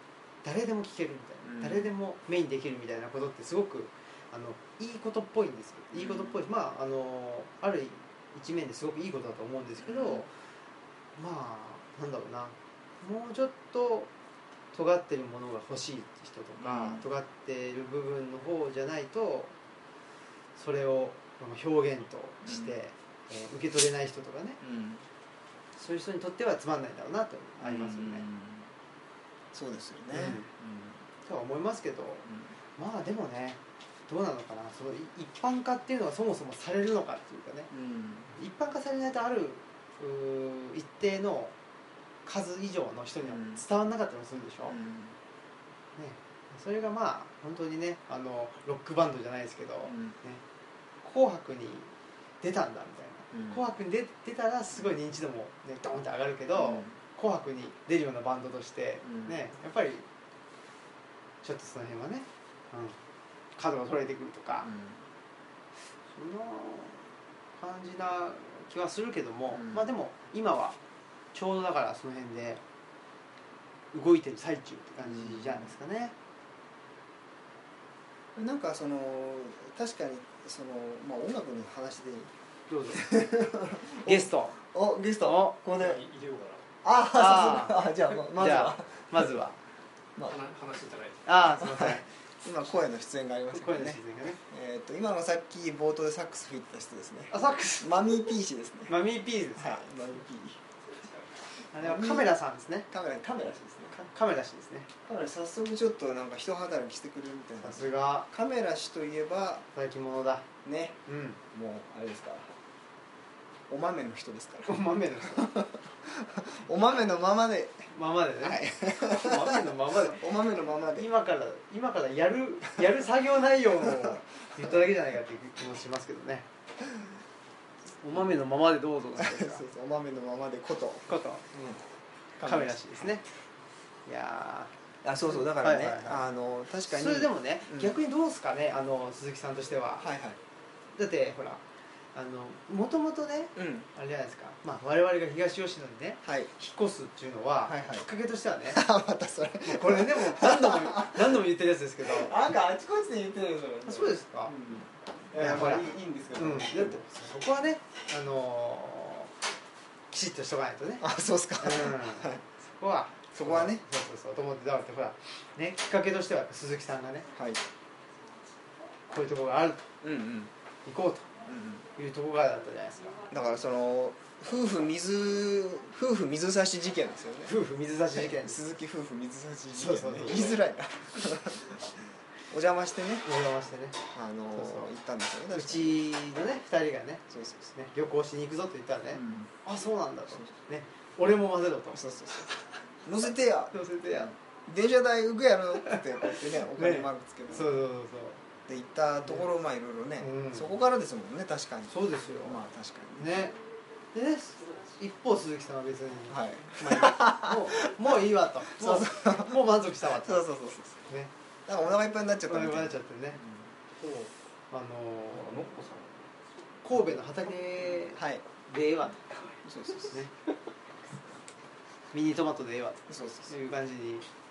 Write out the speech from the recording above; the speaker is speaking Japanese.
誰でも聞けるみたいな、うん誰でもメインできるみたいなことってすごくあのいいことっぽいんですよいいことっぽい、まああのある一面ですごくいいことだと思うんですけど、うんまあなんだろうなもうちょっと尖ってるものが欲しい人とか、うん尖ってる部分の方じゃないとそれを表現として、うんえー受け取れない人とかねうんそういう人にとってはつまんないんだろうなとありますよね。うんそうですよね、うんとは思いますけどまあでもねどうなのかなそのい一般化っていうのはそもそもされるのかっていうかねうんうん一般化されないとあるうー一定の数以上の人にはうん伝わらなかったりもするでしょ、うね、んそれがまあ本当にねあのロックバンドじゃないですけどうん「紅白」に出たんだみたいな。うん紅白に出出たらすごい認知度も、ね、ドーンって上がるけど、紅白に出るようなバンドとして、うんねやっぱりちょっとその辺はね、うん、角が取れてくるとか、そんな感じな気はするけども、うんまあでも今はちょうどだからその辺で動いてる最中って感じじゃないですかね。うんなんかその確かにその、まあ、音楽の話でどうぞ ゲストおゲスおトここ入でれようかああああじゃあままずじゃはあまずはまあな話話してたらいいああすいません今声の出演がありましたけ声どの自ね、然がねえー、と今のさっき冒頭でサックス吹いてた人ですねあサックスマミーピー氏ですねマミーピーズですはか、いマミーピーあれはカメラさんですねカメラカメラ氏ですねかカメラ氏ですねカメラ早速ちょっとなんか人肌にしてくれるみたいさなすがカメラ氏といえば働き者だねうん もうあれですからお豆の人ですからお豆の人お豆のままで、ままでね、はい、お豆のままでお豆のままで今から今からや るやる作業内容を言っただけじゃないかっていう気もしますけどねお豆のままでどうぞなんですそう がそうお豆のままでこと、ことカメラ氏ですねいやあそうそうだからね、はいはいはいあのー確かにそれでもね、うん逆にどうですかねあの鈴木さんとしては、はいはいだってほらあのもともとねうんあれじゃないですか、まあ、我々が東吉野にねはい 引っ越すっていうのは、はいはいきっかけとしてはねあまたそれもうこれねもう何度も何度も言ってるやつですけどなんかあちこちで言ってるでしょあそうですか、うんいやほまらあいいいいんですけど、うん、だってそこはね、あのーきちっとしとかないとね、あそうっすか、うん、そこはそこはねそうそうそうと思ってだってほらねきっかけとしてはやっぱ鈴木さんがねはいこういうところがあるうんうん行こうというとこからだったじゃないですかだからその夫婦水夫婦水差し事件ですよね夫婦水差し事件です鈴木夫婦水差し事そうそう件ねそう言いづらいな お邪魔してねお邪魔してねあのそうそう行ったんですよね確かうにちのね2人がねそうそうそね旅行しに行くぞと言ったらねう、うんあそうなんだとそうね俺も混ぜろとそうそうそう乗せてや乗せてや電車代浮くやろって こうやってねお金マークつけてそうそうそうって行ったところまあいろいろねうんそこからですもんね確かにそうそうですよ、まあ確かにねでね一方鈴木さんは別に、 はいまあ、もうもういいわともうもう満足したわとそうそうそうそうねなんかお腹いっぱいになっちちゃょっったとみ迷たいなっちゃってねそうあのーノッコさん神戸の畑うんはいでええわそうそうそうとねミニトマトでええわそうそとういう感じに